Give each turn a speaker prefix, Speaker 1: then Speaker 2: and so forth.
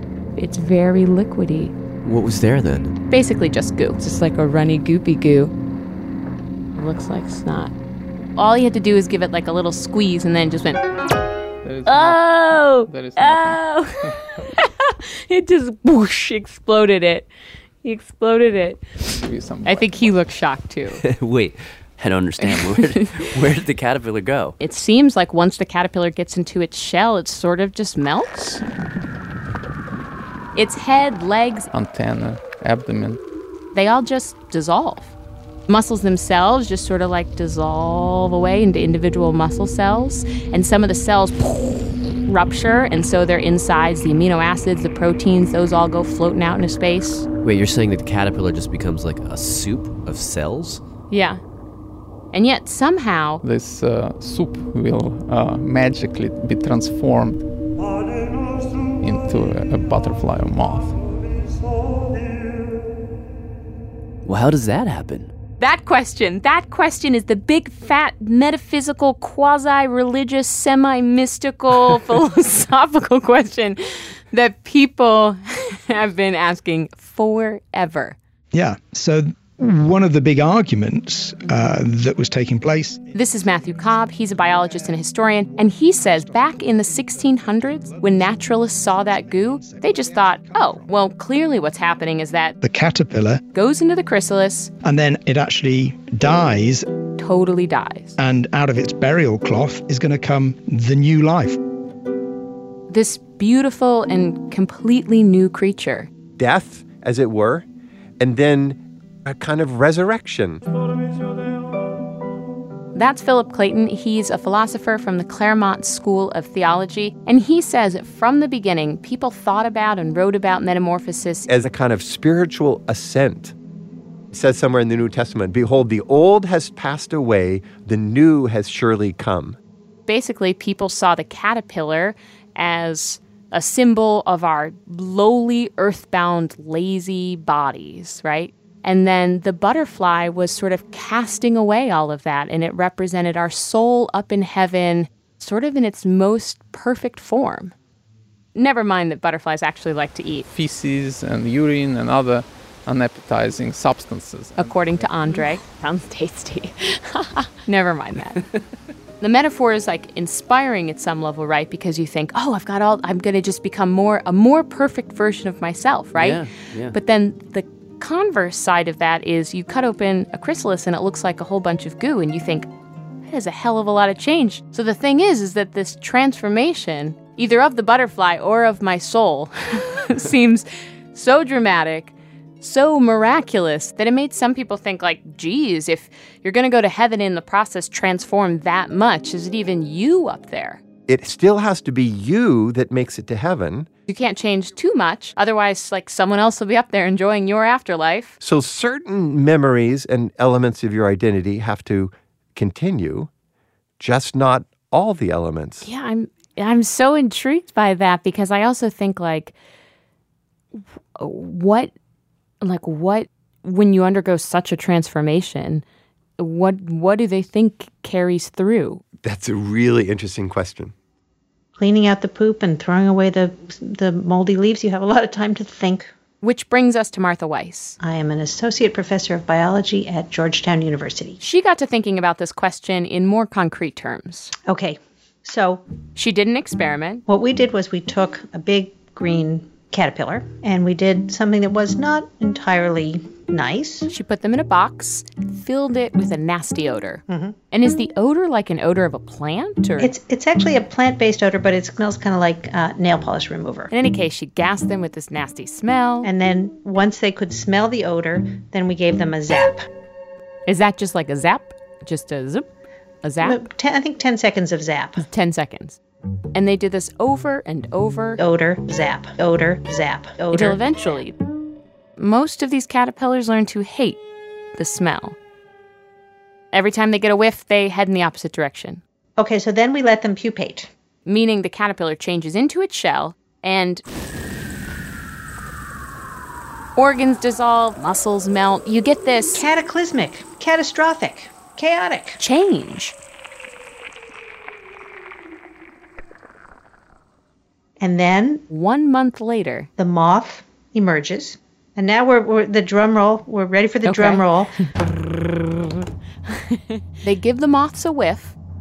Speaker 1: It's very liquidy.
Speaker 2: What was there then?
Speaker 1: Basically just goo. It's just like a runny goopy goo. It looks like snot. All you had to do is give it like a little squeeze and then it just went Oh! oh! it just whoosh exploded it. He exploded it. I think he looked shocked too.
Speaker 2: Wait, I don't understand. Where did, where did the caterpillar go?
Speaker 1: It seems like once the caterpillar gets into its shell, it sort of just melts. Its head, legs,
Speaker 3: Antenna, abdomen.
Speaker 1: they all just dissolve. Muscles themselves just sort of like dissolve away into individual muscle cells, and some of the cells rupture, and so their insides, the amino acids, the proteins, those all go floating out into space.
Speaker 2: Wait, you're saying that the caterpillar just becomes like a soup of cells?
Speaker 1: Yeah. And yet, somehow,
Speaker 3: This uh, soup will uh, magically be transformed into a, a butterfly or moth.
Speaker 2: Well, how does that happen?
Speaker 1: That question, that question is the big, fat, metaphysical, quasi religious, semi mystical, philosophical question that people have been asking forever.
Speaker 4: Yeah. So one of the big arguments uh, that was taking place
Speaker 1: This is Matthew Cobb. He's a biologist and historian, and he says back in the 1600s, when naturalists saw that goo, they just thought, oh, well, clearly what's happening is that
Speaker 4: the caterpillar,
Speaker 1: goes into the chrysalis,
Speaker 4: and then it actually dies,
Speaker 1: totally dies.
Speaker 4: and out of its burial cloth is going to come the new life.
Speaker 1: This beautiful and completely new creature.
Speaker 5: death, as it were, and then a kind of resurrection.
Speaker 1: That's Philip Clayton. He's a philosopher from the Claremont School of Theology, and he says from the beginning, people thought about and wrote about metamorphosis.
Speaker 5: as a kind of spiritual ascent. It says somewhere in the New Testament, Behold, the old has passed away, the new has surely come.
Speaker 1: Basically, people saw the caterpillar as a symbol of our lowly, earthbound, lazy bodies, right? And then the butterfly was sort of casting away all of that, and it represented our soul up in heaven, sort of in its most perfect form. Never mind that butterflies actually like to eat.
Speaker 3: Feces and urine and other unappetizing substances.
Speaker 1: according to Andre. Sounds tasty. Never mind that. the metaphor is like inspiring at some level, right? Because you think, oh, I've got all, I'm going to just become more, a more perfect version of myself, right?
Speaker 6: Yeah, yeah.
Speaker 1: But then the converse side of that is you cut open a chrysalis and it looks like a whole bunch of goo, and you think, that is a hell of a lot of change. So the thing is, is that this transformation, either of the butterfly or of my soul, seems so dramatic, so miraculous that it made some people think like, geez, if you're gonna go to heaven in the process transform that much, is it even you up there?
Speaker 5: It still has to be you that makes it to heaven.
Speaker 1: You can't change too much, otherwise, like someone else will be up there enjoying your afterlife.
Speaker 5: So certain memories and elements of your identity have to continue, just not all the elements.
Speaker 1: Yeah, I'm I'm so intrigued by that because I also think like w- what like what when you undergo such a transformation, what what do they think carries through?
Speaker 5: That's a really interesting question.
Speaker 7: Cleaning out the poop and throwing away the the moldy leaves, you have a lot of time to think.
Speaker 1: Which brings us to Martha Weiss.
Speaker 7: I am an associate professor of biology at Georgetown University.
Speaker 1: She got to thinking about this question in more concrete terms.
Speaker 7: Okay, so
Speaker 1: she did an experiment.
Speaker 7: What we did was we took a big green caterpillar, and we did something that was not entirely nice.
Speaker 1: She put them in a box, filled it with a nasty odor. And is the odor like an odor of a plant? Or?
Speaker 7: It's it's actually a plant-based odor, but it smells kind of like uh, nail polish remover.
Speaker 1: In any case, she gassed them with this nasty smell.
Speaker 7: And then once they could smell the odor, then we gave them a zap.
Speaker 1: Is that just like a zap? Just a zip? A zap?
Speaker 7: No, ten, I think 10 seconds of zap.
Speaker 1: 10 seconds. And they did this over and over.
Speaker 7: Odor, zap, odor, zap, odor.
Speaker 1: Until eventually, most of these caterpillars learn to hate the smell. Every time they get a whiff, they head in the opposite direction.
Speaker 7: Okay, so then we let them pupate.
Speaker 1: Meaning the caterpillar changes into its shell and. Organs dissolve, muscles melt. You get this
Speaker 7: cataclysmic, catastrophic, chaotic
Speaker 1: change.
Speaker 7: And then
Speaker 1: one month later,
Speaker 7: the moth emerges. And now we're, we're the drum roll. We're ready for the drum
Speaker 1: Okay.
Speaker 7: roll.
Speaker 1: They give the moths a whiff,